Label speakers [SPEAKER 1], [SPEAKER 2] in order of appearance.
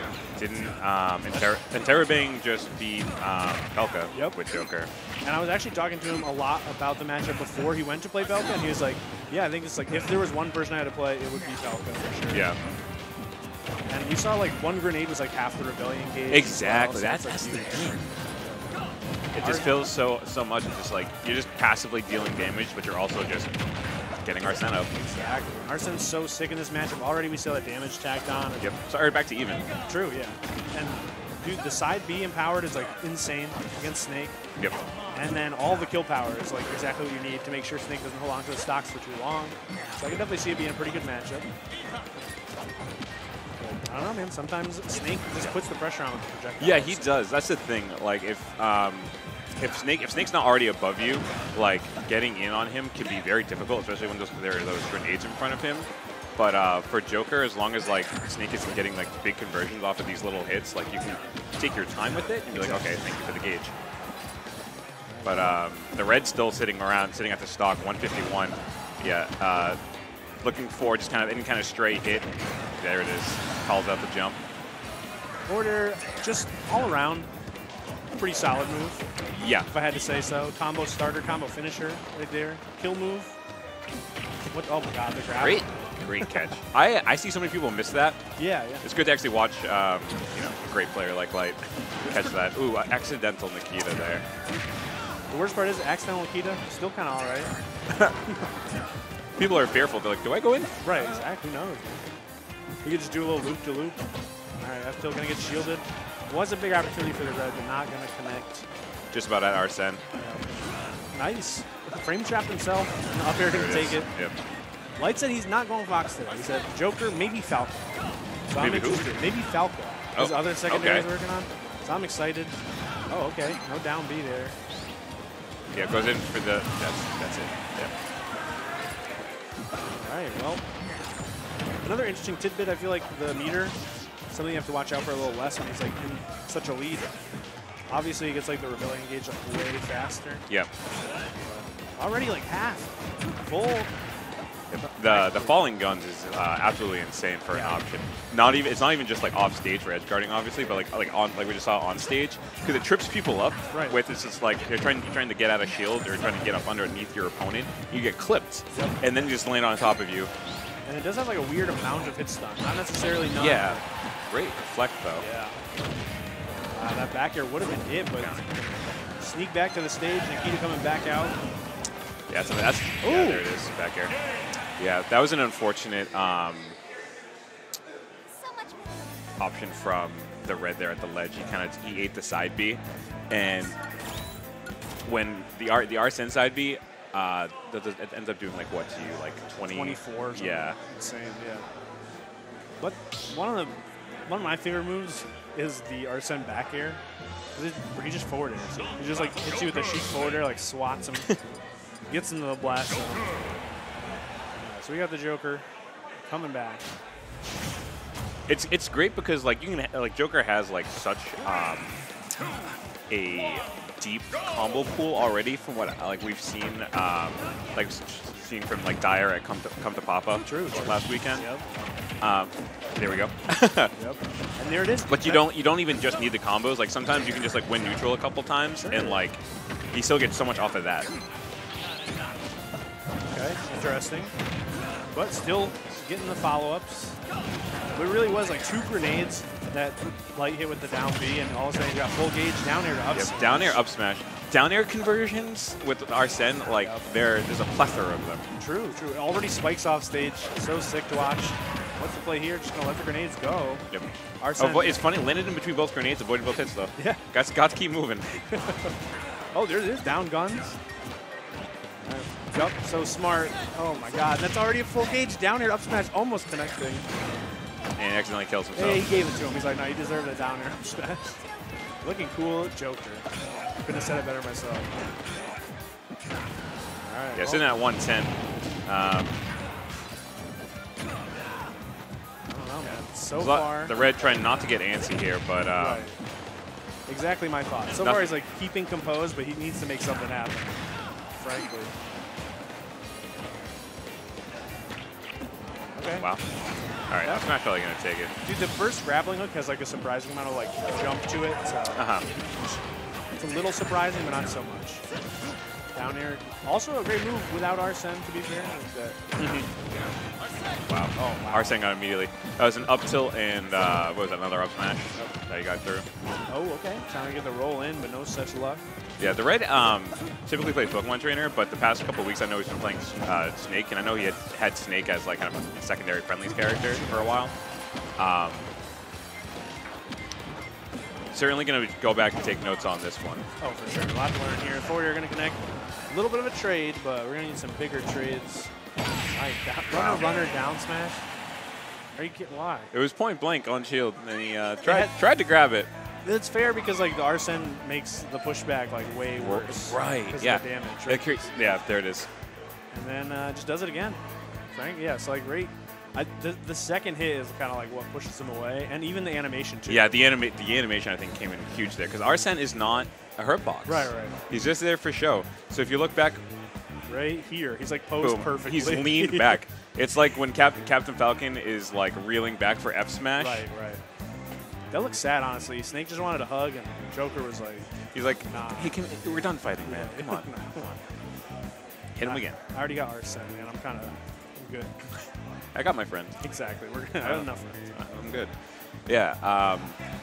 [SPEAKER 1] didn't um, Inter Interrobang just beat um, Belka
[SPEAKER 2] Yep.
[SPEAKER 1] with Joker?
[SPEAKER 2] And I was actually talking to him a lot about the matchup before he went to play Belka, and he was like, "Yeah, I think it's like if there was one person I had to play, it would be Belka for sure."
[SPEAKER 1] Yeah,
[SPEAKER 2] And we saw like one grenade was like half the rebellion gauge. as well,
[SPEAKER 1] exactly.
[SPEAKER 2] so
[SPEAKER 1] That's,
[SPEAKER 2] like,
[SPEAKER 1] that's the thing. It just feels so so much. It's just like you're just passively dealing damage, but you're also just getting our set up.
[SPEAKER 2] Exactly. Arsene's so sick in this matchup. Already we saw that damage tacked on.
[SPEAKER 1] Yep. Sorry, back to even.
[SPEAKER 2] True, yeah. And dude, the side B empowered is like insane against Snake.
[SPEAKER 1] Yep.
[SPEAKER 2] And then all the kill power is like exactly what you need to make sure Snake doesn't hold on to the stocks for too long. So I can definitely see it being a pretty good matchup. But I don't know, man. Sometimes Snake just puts the pressure on with the projectiles.
[SPEAKER 1] Yeah, he does. That's the thing. Like if um, if Snake if Snake's not already above you, like getting in on him can be very difficult, especially when those, there are those grenades in front of him. But uh, for Joker, as long as like Snake isn't getting like big conversions off of these little hits, like you can take your time with it and be like, okay, thank you for the gauge. But um, the red's still sitting around, sitting at the stock, 151. Yeah, uh, looking for just kind of any kind of straight hit. There it is. Calls out the jump.
[SPEAKER 2] Order just all around pretty solid move,
[SPEAKER 1] Yeah,
[SPEAKER 2] if I had to say so. Combo starter, combo finisher right there. Kill move. What? Oh my god, the grab.
[SPEAKER 1] Great, great catch. I I see so many people miss that.
[SPEAKER 2] Yeah, yeah.
[SPEAKER 1] It's good to actually watch, um, you know, a great player like Light catch that. Ooh, accidental Nikita there.
[SPEAKER 2] The worst part is accidental Nikita, still kind of all right.
[SPEAKER 1] People are fearful. They're like, do I go in?
[SPEAKER 2] Right, exactly. Who knows? We could just do a little loop to loop. All right, that's still going to get shielded. Was a big opportunity for the red, but not going to connect.
[SPEAKER 1] Just about at Arsene.
[SPEAKER 2] Nice. Frame trap himself. and Up air can take
[SPEAKER 1] is.
[SPEAKER 2] it.
[SPEAKER 1] Yep.
[SPEAKER 2] Light said he's not going Fox today. He said Joker, maybe Falco. So I'm
[SPEAKER 1] Maybe who?
[SPEAKER 2] Maybe Falco. Oh, His
[SPEAKER 1] Oh,
[SPEAKER 2] other secondary
[SPEAKER 1] okay.
[SPEAKER 2] he's working on. So I'm excited. Oh, okay. No down B there.
[SPEAKER 1] Yeah, goes in for the. That's that's it. Yep.
[SPEAKER 2] All right, well, another interesting tidbit. I feel like the meter, something you have to watch out for a little less when he's like in such a lead. Obviously, he gets like the rebellion gauge like way faster.
[SPEAKER 1] Yep.
[SPEAKER 2] Already like half, full.
[SPEAKER 1] The the falling guns is uh, absolutely insane for
[SPEAKER 2] Yeah.
[SPEAKER 1] an option. Not even it's not even just like off stage for edge guarding, obviously, but like like on like we just saw on stage because it trips people up.
[SPEAKER 2] Right.
[SPEAKER 1] With it's just like you're trying trying to get out of shield or trying to get up underneath your opponent, you get clipped,
[SPEAKER 2] Yep.
[SPEAKER 1] and then you just land on top of you.
[SPEAKER 2] And it does have like a weird amount of hit stun. Not necessarily none.
[SPEAKER 1] Yeah. Great reflect though.
[SPEAKER 2] Yeah. Uh, that back air would have been it, but sneak back to the stage. Nikita coming back out.
[SPEAKER 1] Yeah, so that's yeah,
[SPEAKER 2] Ooh.
[SPEAKER 1] there it is back here. Yeah, that was an unfortunate um, option from the red there at the ledge. He kind of he ate the side B, and when the R the Arsene side B, uh, it ends up doing like what to you, like 20,
[SPEAKER 2] 24 or.
[SPEAKER 1] Yeah,
[SPEAKER 2] Insane, yeah. But one of the one of my favorite moves is the Arsene back air. He just forward airs. He just like hits you with a sheet forward air, like swats him, gets into the blast zone. So we got the Joker coming back.
[SPEAKER 1] it's it's great because like you can like Joker has like such um, a deep combo pool already from what like we've seen um, like seen from like Dyer at Come to Come to Papa
[SPEAKER 2] True, true.
[SPEAKER 1] last weekend.
[SPEAKER 2] Yep.
[SPEAKER 1] Um, there we go.
[SPEAKER 2] Yep. And there it is.
[SPEAKER 1] but you don't you don't even just need the combos. Like sometimes you can just like win neutral a couple times
[SPEAKER 2] Sure.
[SPEAKER 1] and like you still get so much off of that.
[SPEAKER 2] Okay, interesting. But still getting the follow-ups. But it really was like two grenades that light hit with the down B, and all of a sudden you got full gauge down air to up.
[SPEAKER 1] Yep. Down air up smash. Down air conversions with Arsene, like
[SPEAKER 2] Yep.
[SPEAKER 1] there there's a plethora of them.
[SPEAKER 2] True, true. It already spikes off stage. So sick to watch. What's the play here? Just gonna let the grenades go.
[SPEAKER 1] Yep.
[SPEAKER 2] Arsene.
[SPEAKER 1] Avo- oh, it's funny, landed in between both grenades, avoided both hits though.
[SPEAKER 2] Yeah.
[SPEAKER 1] Got, got to keep moving.
[SPEAKER 2] Oh, there it is. Down guns. Yup, so smart. Oh my god, that's already a full gauge. Down air up smash, almost connecting.
[SPEAKER 1] And he accidentally kills himself.
[SPEAKER 2] Hey, he gave it to him. He's like, no, you deserve a down air up smash. Looking cool, Joker. Couldn't have said it better myself. All right.
[SPEAKER 1] Yeah,
[SPEAKER 2] well,
[SPEAKER 1] sitting at 110. Um,
[SPEAKER 2] know. So
[SPEAKER 1] there's a lot-
[SPEAKER 2] far,
[SPEAKER 1] the red trying not to get antsy here, but uh,
[SPEAKER 2] right. Exactly my thought. So
[SPEAKER 1] Nothing-
[SPEAKER 2] far, he's like keeping composed, but he needs to make something happen. Frankly. Okay.
[SPEAKER 1] Wow. All right,
[SPEAKER 2] Yeah.
[SPEAKER 1] up smash probably gonna take it.
[SPEAKER 2] Dude, the first grappling hook has like a surprising amount of like jump to it. So
[SPEAKER 1] Uh huh.
[SPEAKER 2] it's a little surprising, but not so much. Down air, also a great move without Arsene, to be fair. Like that.
[SPEAKER 1] Wow.
[SPEAKER 2] Oh, wow.
[SPEAKER 1] Arsene got immediately. That was an up tilt and uh, what was that, another up smash that he got through.
[SPEAKER 2] Oh, okay. Trying to get the roll in, but no such luck.
[SPEAKER 1] Yeah, the red um, typically plays Pokemon Trainer, but the past couple weeks I know he's been playing uh, Snake, and I know he had had Snake as like kind of a secondary friendlies character for a while. Um, certainly going to go back and take notes on this one.
[SPEAKER 2] Oh, for sure. A lot to learn here. Forward, are going to connect. A little bit of a trade, but we're going to need some bigger trades. Right, down, runner, runner, down smash. Are you kidding? Why?
[SPEAKER 1] It was point blank on shield, and he uh, tried
[SPEAKER 2] had-
[SPEAKER 1] tried to grab it.
[SPEAKER 2] It's fair because like the Arsene makes the pushback like way worse.
[SPEAKER 1] right, yeah.
[SPEAKER 2] of the damage. Right?
[SPEAKER 1] cre- yeah, there it is.
[SPEAKER 2] And then uh, just does it again. Frank, yeah, so like right. I, the, the second hit is kind of like what pushes him away, and even the animation too.
[SPEAKER 1] Yeah, the anima- the animation I think came in huge there because Arsene is not a hurt box.
[SPEAKER 2] Right, right.
[SPEAKER 1] He's just there for show. So if you look back,
[SPEAKER 2] right here, he's like posed
[SPEAKER 1] boom,
[SPEAKER 2] perfectly.
[SPEAKER 1] he's leaned back. It's like when Cap- Captain Falcon is like reeling back for F smash.
[SPEAKER 2] right, right. That looks sad, honestly. Snake just wanted a hug, and Joker was like,
[SPEAKER 1] He's like,
[SPEAKER 2] Nah.
[SPEAKER 1] hey, can, we're done fighting, man. Come on, come on. Hit him again.
[SPEAKER 2] I already got Arsene, man. I'm kind of good.
[SPEAKER 1] I got my friend.
[SPEAKER 2] exactly. We're I have enough friends.
[SPEAKER 1] I'm good. Yeah. Um,